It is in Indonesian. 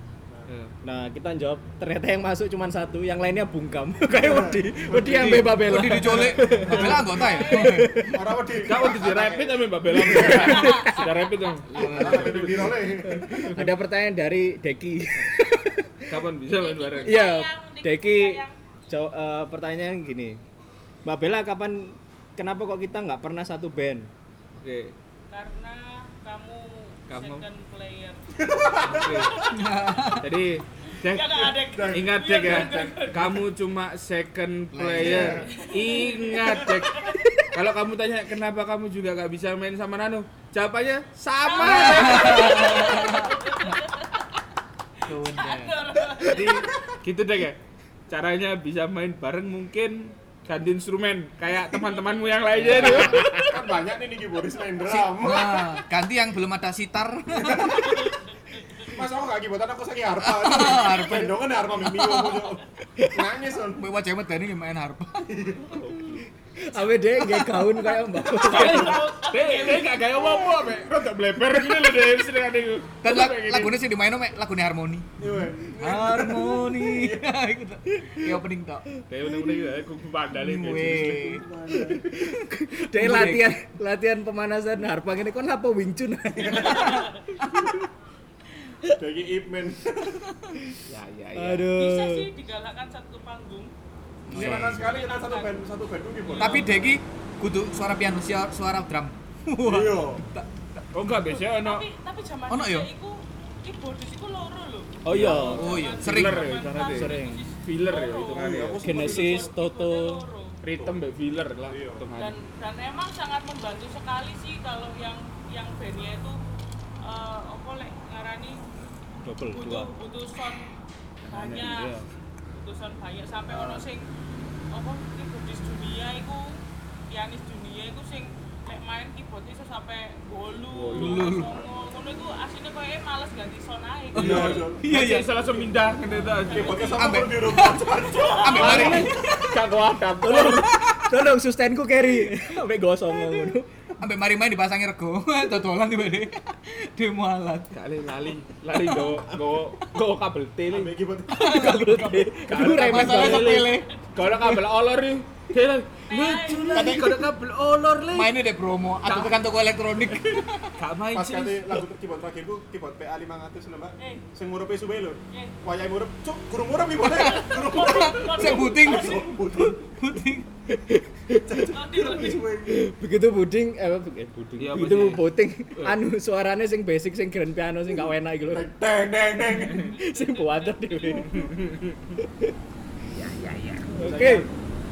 Iya. nah kita jawab ternyata yang masuk cuma satu yang lainnya bungkam kayak wedi Iya. wedi yang beba bela Kok dicolek? Bela anggota ya? ora wedi Kak waktu di rapid tapi Mbak Bella sudah rapid dong. ada pertanyaan dari Deki Kapan bisa main bareng? Iya, Sayang, Deki sayang. jawab, eh, pertanyaan gini Mbak Bella kapan kenapa kok kita nggak pernah satu band Oke. Karena kamu, Kamu. second player. Oke. Jadi Jack, Gak ada ada. ingat Jack ya, kamu cuma second player. Ingat Jack. Kalau kamu tanya kenapa kamu juga gak bisa main sama Nano, jawabannya sama. Tuh, Jadi gitu deh ya. Caranya bisa main bareng mungkin ganti instrumen kayak teman-temanmu yang lainnya tuh. kan banyak nih Niki Boris main drum Nah, ganti yang belum ada sitar. mas aku gak gibotan aku sakit harpa harpa dong kan harpa mimi ngomong. nangis on Mbak Wajah Ahmad Dhani main harpa. Awe deh nggak gaun kayak Mbak Dek, dek gak kayak apa-apa, Mek. Rada bleber gini lho, Dek, sini kan iku. Dan lag lagunya sih dimainin mek lagunya harmoni. Iya, Harmoni. Iku tok. Ya opening tok. Dek, udah-udah gitu, aku pandale Weh. Dek latihan ya. latihan pemanasan harpa ini kan apa Wing Chun Bagi Ip men. Ya ya ya. bisa Aduh. sih digalakkan satu panggung Menyenangkan sekali kan satu band satu band mungkin. Bos. Tapi Deki kudu suara piano, suara, suara drum. Iya. Oh enggak biasanya ono tapi tapi zaman Ono ya? dhisik iku keyboard iku loro lho Oh iya. Oh iya, sering. Filler ya, ibaratnya. Sering. filler ya Loro. Iya, hitungannya ya. Genesis, Toto. Loro. Rhythm mbek filler lah Iya. hitungannya. dan dan emang sangat membantu sekali sih kalau yang yang bandnya itu eh apa lek ngarani Double dua. butuh butuh sound banyak Iya. Ah. butuh sound banyak sampai ono sing apa keyboardis dunia iku pianis dunia iku sing lek main keyboard iso sampai bolu Bolu. ngono iku asline koyo e males ganti sound ae Iya. Iya. Iya iya salah semindah ngene ta. Pakai sama Ambek. kalau di rumah. Ambek mari. Gak kuadap. Tolong sustenku carry. Sampai gosong ngono. Ambek mari main dipasangi rego. Dodolan tiba deh. Demo alat. Kali lali lali go go go kabel tele. Bagi buat. Aduh remeh Masalahnya sepele. Kalau kabel olor iki. Dele. Lucu lah. Tapi- Kalau kabel olor le. Mainnya deh promo atau tekan toko elektronik. Gak main Pas sih. kate lagu keyboard terakhirku keyboard PA 500 lho, Mbak. Eh. Sing ngurepe suwe lho. Eh. Wayahe ngurep, cuk, guru ngurep iki boleh. Guru ngurep. Saya buting. Butuh. Buting. Ngurep suwe. Begitu buding eh apa, eh, buding. Iya, Begitu buding. puting anu suaranya sing basic sing grand piano sing gak enak gitu. Deng deng deng deng. sing buat dhewe. Iya, Oke.